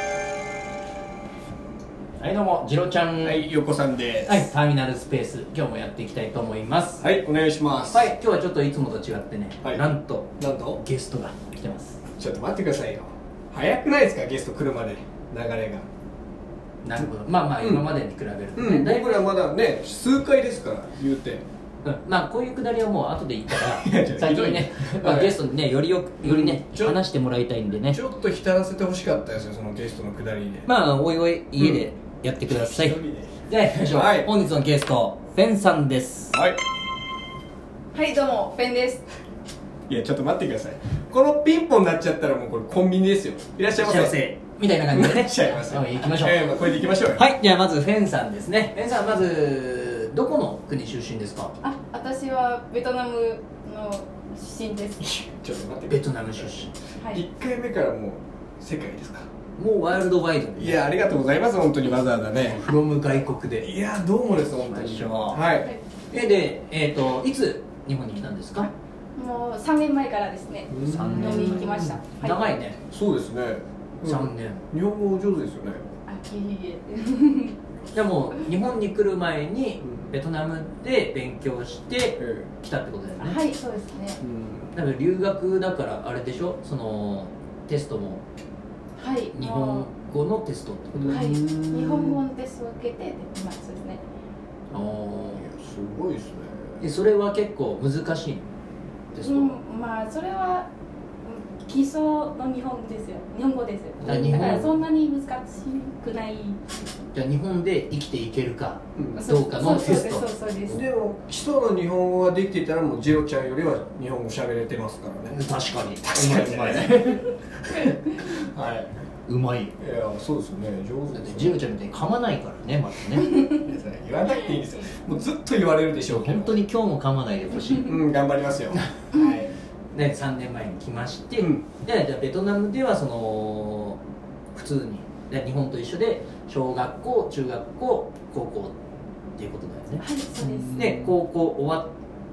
はいどうもジロちゃんはい、横さんです。はいターミナルスペース今日もやっていきたいと思いますはい、お願いします。はい。今日はちょっといつもと違ってね、はいなんとなんと、ゲストが来てますちょっと待ってくださいよ。早くないですか、ゲスト来るまで、流れが。なるほどまあまあうん今までに比べるとね、うん、だいぶ、僕らまだね、数回ですから、言うて。うんまあこういうくだりはもう後で言ったら いやちょっと最近ねひ どい、ねまあ、はいゲストにねよりよくよりねちょ話してもらいたいんでねちょっと浸らせてほしかったですよ、そのゲストのくだりで。まあおいおい家でやってください、じゃあ行きましょう、はい本日のゲストフェンさんですはい。はい、どうも、フェンです。いや、ちょっと待ってください。このピンポンになっちゃったら、もうこれコンビニですよ。いらっしゃいませ。みたいな感じで いねらっしゃいませ。はい行きましょう、ええまあこれで行きましょうよ。はい、じゃあまずフェンさんですね。フェンさんまずどこの国出身ですか。あ、私はベトナムの出身です。ちょっと待ってベくトださ。ナム出身。はいい。 1回目からもう、世界ですか。もうワールドワイドで。いや、ありがとうございます、本当にわざわざね。フロム外国で。いやどうもです本行きま当にしょうはいえで、えっ、といつ日本に来たんですか。もう三年前からですね。うん三飲みに来ました。は長い。ね。そうですね三年。日本語お上手ですよねあ、いえいでも日本に来る前にうんベトナムで勉強してえ来たってことだよえ。ね。はい、そうですね。えうんだから留学だからあれでしょ。そのテストもはい。日も本語のテストってことうだよね。はい。うん日本語のテストを受けて、今そうですね。おいやすごいですねーえそれは結構難しいテスト。うん、まあ、それは。うん基礎の日本ですよ。日本語ですよ。あだ日本から、そんなに難しくない。じゃあ日本で生きていけるかうんどうかのテストそうそうですそうです。でも基礎の日本語ができていたらもうジロちゃんよりは日本語喋れてますから ね確かに確かに うはいうまいいやそうですよね上手だっでてすジよムねちゃんみたいに噛まないからねまず ねいやそれ言わなくていいんですよもうずっと言われるでしょうけど本当に今日も噛まないでほしいうん頑張りますよはいで3年前に来まして、うんでじゃあベトナムではその普通にで日本と一緒で小学校中学校高校っていうことだよねはい、そうです。で高校終わっ